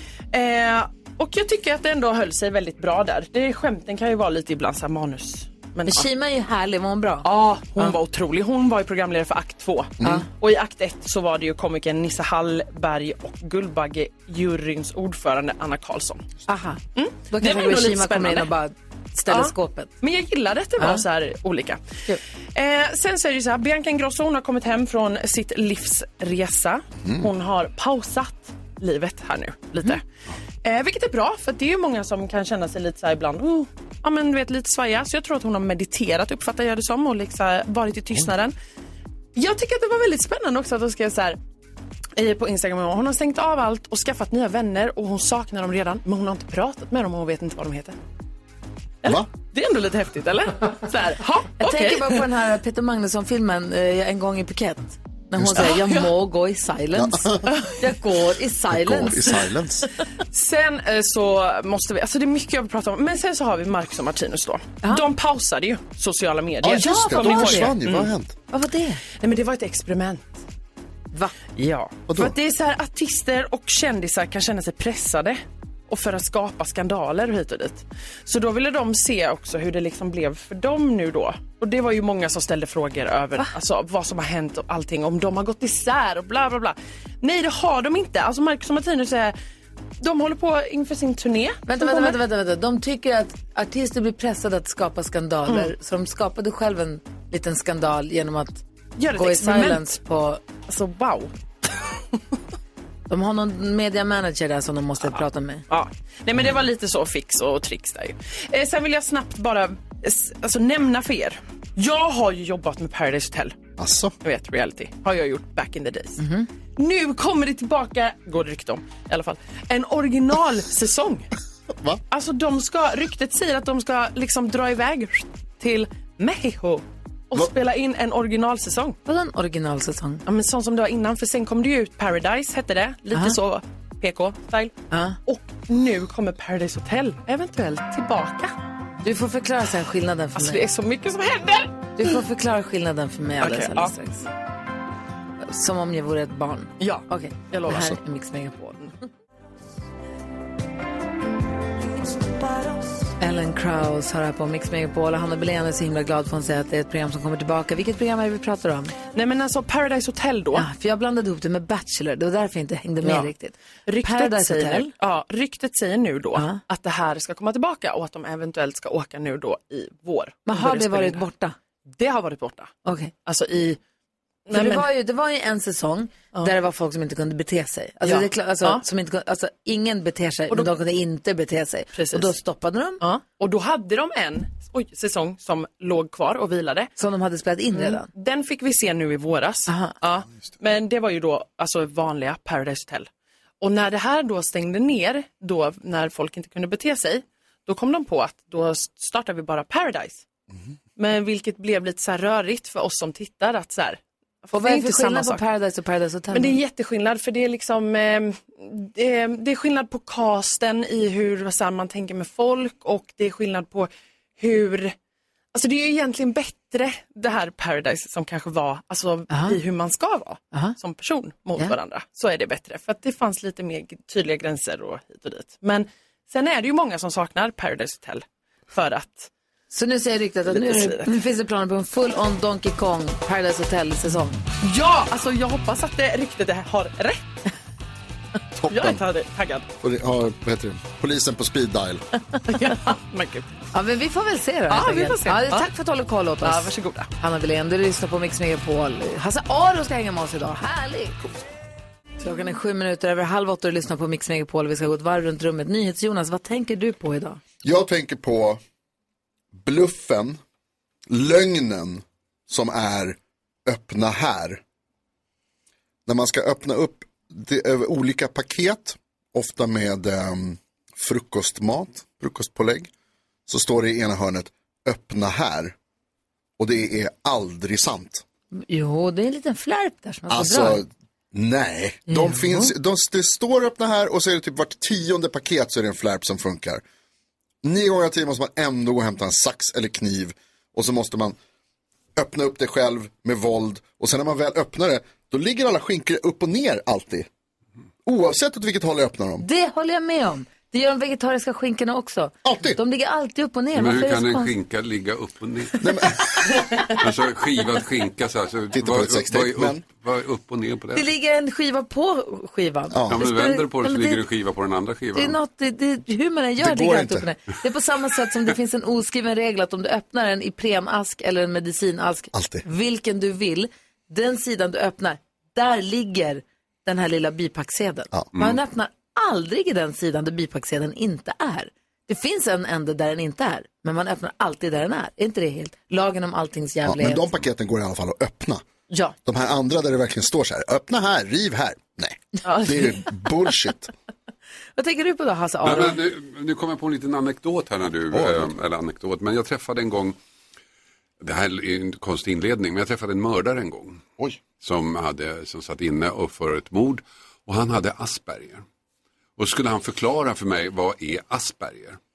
Mm. Eh, och jag tycker att det ändå höll sig väldigt bra där. Det, skämten kan ju vara lite ibland så här manus. Men, Men ja. Shima är ju härlig, var hon bra? Ja, hon var otrolig. Hon var ju programledare för akt 2. Och i akt 1 så var det ju komikern Nisse Hallberg och Guldbagge juryns ordförande Anna Karlsson. Aha. Ah, Då Mm. Det kanske var Gwen ändå lite Shima kommer in spännande. och bara ställer Ja. skåpet. Men jag gillade att det var Ja. så här olika. Kul. Eh, sen så är det ju så här, Bianca Ingrosso hon har kommit hem från sitt livsresa. Hon har pausat livet här nu lite. Eh, vilket är bra för att det är ju många som kan känna sig lite så här ibland, oh, ja men du vet lite svaja. Så jag tror att hon har mediterat uppfattar jag det som och liksom varit i tystnaden. Jag tycker att det var väldigt spännande också att hon skrev så här eh, på Instagram. Hon har stängt av allt och skaffat nya vänner och hon saknar dem redan men hon har inte pratat med dem och hon vet inte vad de heter. Va? Det är ändå lite häftigt, eller? Så här, ha, Jag okej. tänker bara på den här Peter Magnusson-filmen, eh, En gång i Phuket. När hon säger, jag må gå i silence. jag går i Går i silence. silence. Sen eh, så måste vi, alltså det är mycket jag vill prata om, men sen så har vi Marcus och Martinus då. De pausade ju sociala medier. Ja, just det. Kommer ni De ihåg försvann ju. Vad har hänt? Vad var det? Mm. Nej men det var ett experiment. Va? Ja. Vadå? För att det är så här artister och kändisar kan känna sig pressade och för att skapa skandaler hit och dit. Så då ville de se också hur det liksom blev för dem nu då. Och det var ju många som ställde frågor över alltså, vad som har hänt och allting, om de har gått isär och bla bla bla. Nej det har de inte. Alltså Marcus och Martinus är, de håller på inför sin turné. Vänta, som vänta, kommer. vänta, vänta, vänta. De tycker att artister blir pressade att skapa skandaler. Mm. Så de skapade själv en liten skandal genom att Gör ett gå i experiment. silence på... Alltså wow. De har någon media manager där som de Ah. måste prata med. Ja. Nej, men det var lite så fix och tricks där ju. Eh, sen vill jag snabbt bara eh, s- alltså, nämna för er. Jag har ju jobbat med Paradise Hotel. Alltså, Mhm. Jag vet, reality. Har jag gjort back in the days. Nu kommer det tillbaka, går det rykte om i alla fall, en originalsäsong. Va? Alltså de ska, ryktet säger att de ska liksom dra iväg till Mexiko och Va? spela in en originalsäsong. Vadå en originalsäsong? Ja, men sånt som det var innan. För sen kom det ju ut Paradise, hette det. Lite Ja. så PK-style. Ja. Och nu kommer Paradise Hotel eventuellt tillbaka. Du får förklara sen skillnaden för Alltså det mig. är så mycket som händer! Du får förklara skillnaden för mig alldeles, Okej, ah. alldeles strax. Som om jag vore ett barn. Ja, Okej, jag lovar. alltså. det här Så. är Mix Megapol. Ellen Kraus har här på Mix Megapol och Hanna Belén är så himla glad för hon säger att det är ett program som kommer tillbaka. Vilket program är det vi pratar om? Nej men alltså Paradise Hotel då. Ja, för jag blandade ihop det med Bachelor, det var därför jag inte hängde med Ja. riktigt. Ryktet, Paradise säger Hotel. nu, ja, ryktet säger nu då Ja. att det här ska komma tillbaka och att de eventuellt ska åka nu då i vår. Men har Börja det spela in varit här. borta? Det har varit borta. Okej. Alltså i... För Nej, det, men, var ju, det var ju en säsong där det var folk som inte kunde bete sig. Alltså, Ja. det är klart, alltså, Ja. som inte, kunde- alltså ingen beter sig, men de kunde inte bete sig. Precis. Och då stoppade de, ja. Och då hade de en oj, säsong som låg kvar och vilade. Mm. som de hade spelat in redan. Den fick vi se nu i våras. Aha. Ja, men det var ju då alltså vanliga Paradise Hotel. Och när det här då stängde ner, då när folk inte kunde bete sig, då kom de på att då startar vi bara Paradise. Men vilket blev lite så här rörigt för oss som tittar att så här, Och vad är det för inte samma skillnad på sak. Paradise och Paradise Hotel? Men det är jätteskillnad för det är liksom eh, det, är, det är skillnad på casten i hur vad säger man tänker med folk och det är skillnad på hur Alltså det är ju egentligen bättre det här Paradise som kanske var alltså, i hur man ska vara som person mot Ja. varandra. Så är det bättre för att det fanns lite mer g- tydliga gränser och hit och dit. Men sen är det ju många som saknar Paradise Hotel för att Så nu säger ryktet att nu, är det- nu finns det planer på en full-on Donkey Kong Paradise Hotel-säsong. ja, alltså jag hoppas att det ryktet har rätt. Jag är Toppen. tagg- taggad. Och det- Ja, vad heter det? Polisen på speed dial. Ja, men gud. Ja, men vi får väl se då. helt Ja, vi enkelt. får se. Ja, Ja. tack för att du håller koll åt oss. Ja, varsågoda. Hanna Wilén, du lyssnar på Mix Megapol. Hasse Aro ska hänga med oss idag. Härligt! Klockan är sju minuter över halv åtta och du lyssnar på Mix Megapol. Vi ska gå ett varv runt rummet. NyhetsJonas, vad tänker du på idag? Jag tänker på bluffen, lögnen som är öppna här. När man ska öppna upp det, ö, olika paket, ofta med ehm, frukostmat, frukostpålägg, så står det i ena hörnet öppna här. Och det är aldrig sant. Jo, det är en liten flärp där som man får dra. Alltså, nej. De finns, de, det står öppna här och så är det typ vart tionde paket så är det en flärp som funkar. Nio gånger av tio måste man ändå gå och hämta en sax eller kniv och så måste man öppna upp det själv med våld och sen när man väl öppnar det då ligger alla skinkor upp och ner alltid. Oavsett åt vilket håll jag öppnar dem. Det håller jag med om. Det gör de vegetariska skinkorna också. Alltid. De ligger alltid upp och ner. Men Varför hur är det kan så en konstigt? skinka ligga upp och ner? alltså skivad skinka så här. Så Titta på vad- ett sextape, vad är upp- men- Vad är upp och ner på det? Det ligger en skiva på skivan. Ja, men spelar- vänder du på det Ja, så men ligger det en skiva på den andra skivan. Det är något, det, det, hur man än gör Det det, går går inte. upp och ner. Det är på samma sätt som det finns en oskriven regel att om du öppnar en Ipren-ask eller en medicinask, Alltid. vilken du vill, den sidan du öppnar, där ligger den här lilla bipacksedeln. Mm. Man öppnar aldrig i den sidan där bipacksedeln inte är. Det finns en ände där den inte är, men man öppnar alltid där den är. Är inte det helt lagen om alltings Ja, men jävlighet? de paketen går i alla fall att öppna. Ja. De här andra där det verkligen står så här, öppna här, riv här. Nej, det är bullshit. Vad tänker du på då, Hasse Nej, Aro? men nu, nu kom jag på en liten anekdot här när du, eh, eller anekdot, men jag träffade en gång, det här är en konstig inledning, men jag träffade en mördare en gång. Oj. Som, hade, som satt inne och för ett mord och han hade Asperger. Och skulle han förklara för mig vad är Asperger?